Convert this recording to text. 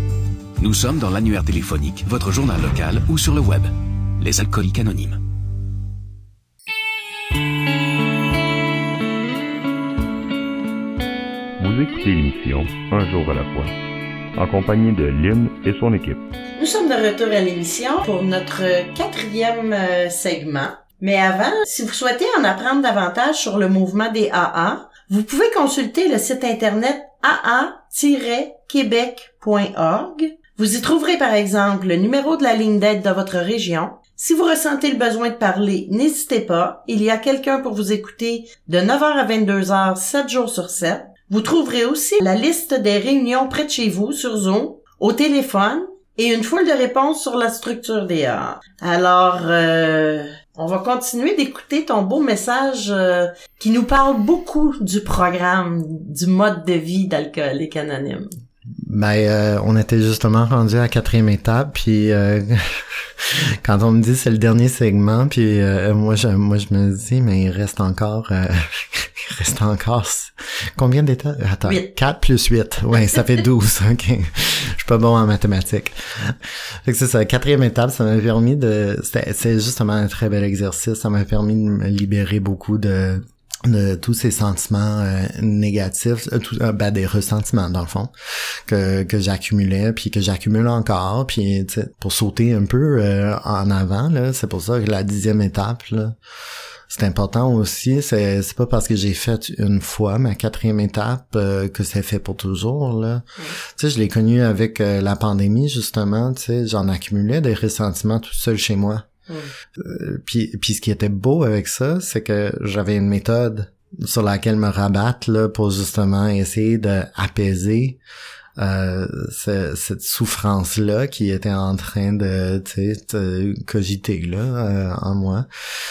nous sommes dans l'annuaire téléphonique, votre journal local ou sur le web. Les alcooliques anonymes. Vous l'émission Un jour à la fois, en compagnie de Lynn et son équipe. Nous sommes de retour à l'émission pour notre quatrième euh, segment. Mais avant, si vous souhaitez en apprendre davantage sur le mouvement des AA, vous pouvez consulter le site internet aa-québec.org. Vous y trouverez par exemple le numéro de la ligne d'aide de votre région. Si vous ressentez le besoin de parler, n'hésitez pas. Il y a quelqu'un pour vous écouter de 9h à 22h, 7 jours sur 7. Vous trouverez aussi la liste des réunions près de chez vous sur Zoom, au téléphone et une foule de réponses sur la structure des arts. Alors, euh, on va continuer d'écouter ton beau message euh, qui nous parle beaucoup du programme, du mode de vie d'alcoolique anonyme. Ben, euh, on était justement rendu à la quatrième étape, puis euh, quand on me dit c'est le dernier segment, puis euh, moi je moi je me dis mais il reste encore euh, il reste encore combien d'étapes Attends, Huit. 4 plus 8. Ouais, ça fait 12. OK. Je suis pas bon en mathématiques. Fait que c'est ça, quatrième étape, ça m'a permis de c'est justement un très bel exercice, ça m'a permis de me libérer beaucoup de de tous ces sentiments euh, négatifs, euh, tout, euh, ben, des ressentiments dans le fond que, que j'accumulais puis que j'accumule encore puis pour sauter un peu en avant là, c'est pour ça que la dixième étape là, c'est important aussi. C'est c'est pas parce que j'ai fait une fois ma quatrième étape que c'est fait pour toujours là. Tu sais, je l'ai connu avec la pandémie justement. Tu sais, j'en accumulais des ressentiments tout seul chez moi. Euh, puis, ce qui était beau avec ça, c'est que j'avais une méthode sur laquelle me rabattre là, pour justement essayer de apaiser euh, cette souffrance-là qui était en train de, de cogiter là, euh, en moi.